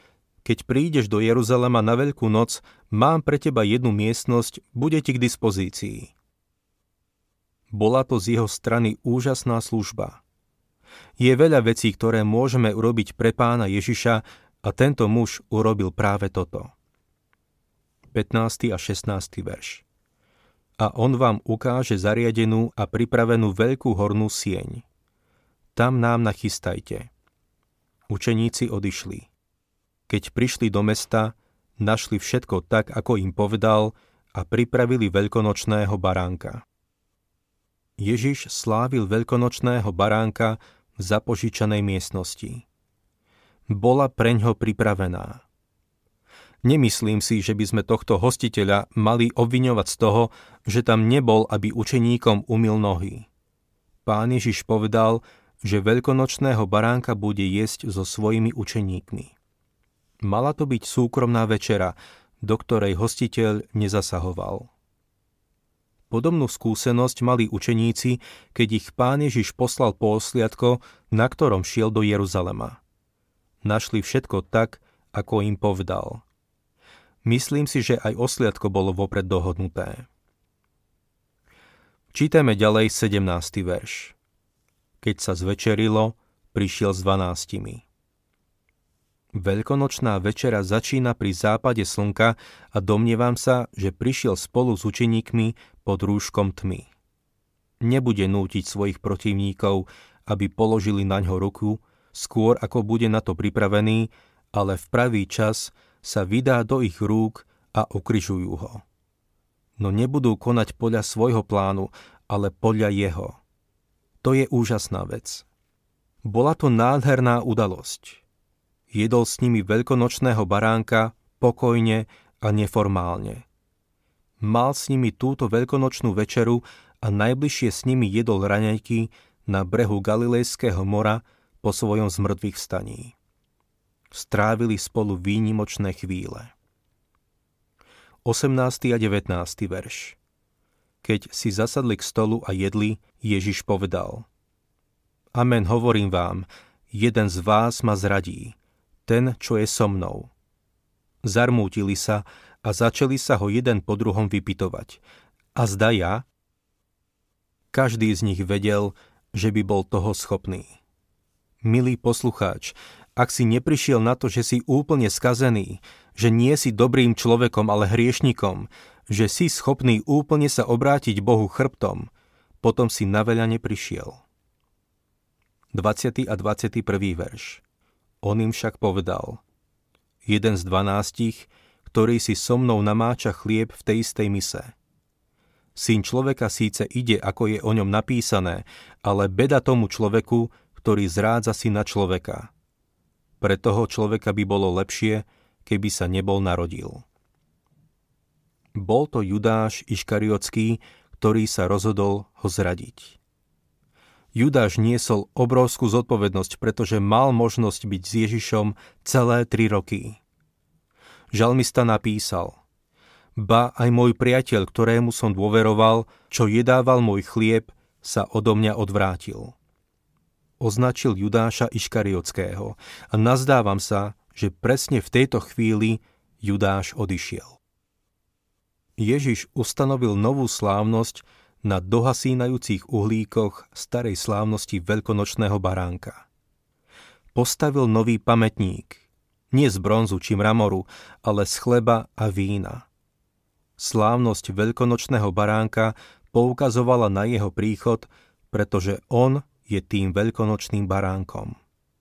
keď prídeš do Jeruzalema na Veľkú noc, mám pre teba jednu miestnosť, bude ti k dispozícii. Bola to z jeho strany úžasná služba. Je veľa vecí, ktoré môžeme urobiť pre pána Ježiša a tento muž urobil práve toto. 15. a 16. verš. A on vám ukáže zariadenú a pripravenú veľkú hornú sieň. Tam nám nachystajte. Učeníci odišli. Keď prišli do mesta, našli všetko tak, ako im povedal a pripravili veľkonočného baránka. Ježiš slávil veľkonočného baránka zapožičanej miestnosti. Bola preňho pripravená. Nemyslím si, že by sme tohto hostiteľa mali obviňovať z toho, že tam nebol, aby učeníkom umil nohy. Pán Ježiš povedal, že veľkonočného baránka bude jesť so svojimi učeníkmi. Mala to byť súkromná večera, do ktorej hostiteľ nezasahoval. Podobnú skúsenosť mali učeníci, keď ich pán Ježiš poslal po osliadko, na ktorom šiel do Jeruzalema. Našli všetko tak, ako im povedal – Myslím si, že aj osliadko bolo vopred dohodnuté. Čítame ďalej 17. verš. Keď sa zvečerilo, prišiel s dvanáctimi. Veľkonočná večera začína pri západe slnka a domnievam sa, že prišiel spolu s učeníkmi pod rúškom tmy. Nebude nútiť svojich protivníkov, aby položili na ňo ruku, skôr ako bude na to pripravený, ale v pravý čas sa vydá do ich rúk a ukrižujú ho. No nebudú konať podľa svojho plánu, ale podľa jeho. To je úžasná vec. Bola to nádherná udalosť. Jedol s nimi veľkonočného baránka pokojne a neformálne. Mal s nimi túto veľkonočnú večeru a najbližšie s nimi jedol raňajky na brehu Galilejského mora po svojom zmrtvých vstaní strávili spolu výnimočné chvíle. 18. a 19. verš Keď si zasadli k stolu a jedli, Ježiš povedal Amen, hovorím vám, jeden z vás ma zradí, ten, čo je so mnou. Zarmútili sa a začali sa ho jeden po druhom vypitovať. A zda ja? Každý z nich vedel, že by bol toho schopný. Milý poslucháč, ak si neprišiel na to, že si úplne skazený, že nie si dobrým človekom, ale hriešnikom, že si schopný úplne sa obrátiť Bohu chrbtom, potom si na veľa neprišiel. 20. a 21. verš On im však povedal, jeden z dvanástich, ktorý si so mnou namáča chlieb v tej istej mise. Syn človeka síce ide, ako je o ňom napísané, ale beda tomu človeku, ktorý zrádza syna človeka. Pre toho človeka by bolo lepšie, keby sa nebol narodil. Bol to Judáš Iškariotský, ktorý sa rozhodol ho zradiť. Judáš niesol obrovskú zodpovednosť, pretože mal možnosť byť s Ježišom celé tri roky. Žalmista napísal Ba aj môj priateľ, ktorému som dôveroval, čo jedával môj chlieb, sa odo mňa odvrátil označil Judáša Iškariotského a nazdávam sa, že presne v tejto chvíli Judáš odišiel. Ježiš ustanovil novú slávnosť na dohasínajúcich uhlíkoch starej slávnosti veľkonočného baránka. Postavil nový pamätník, Nie z bronzu či mramoru, ale z chleba a vína. Slávnosť veľkonočného baránka poukazovala na jeho príchod, pretože on je tým veľkonočným baránkom.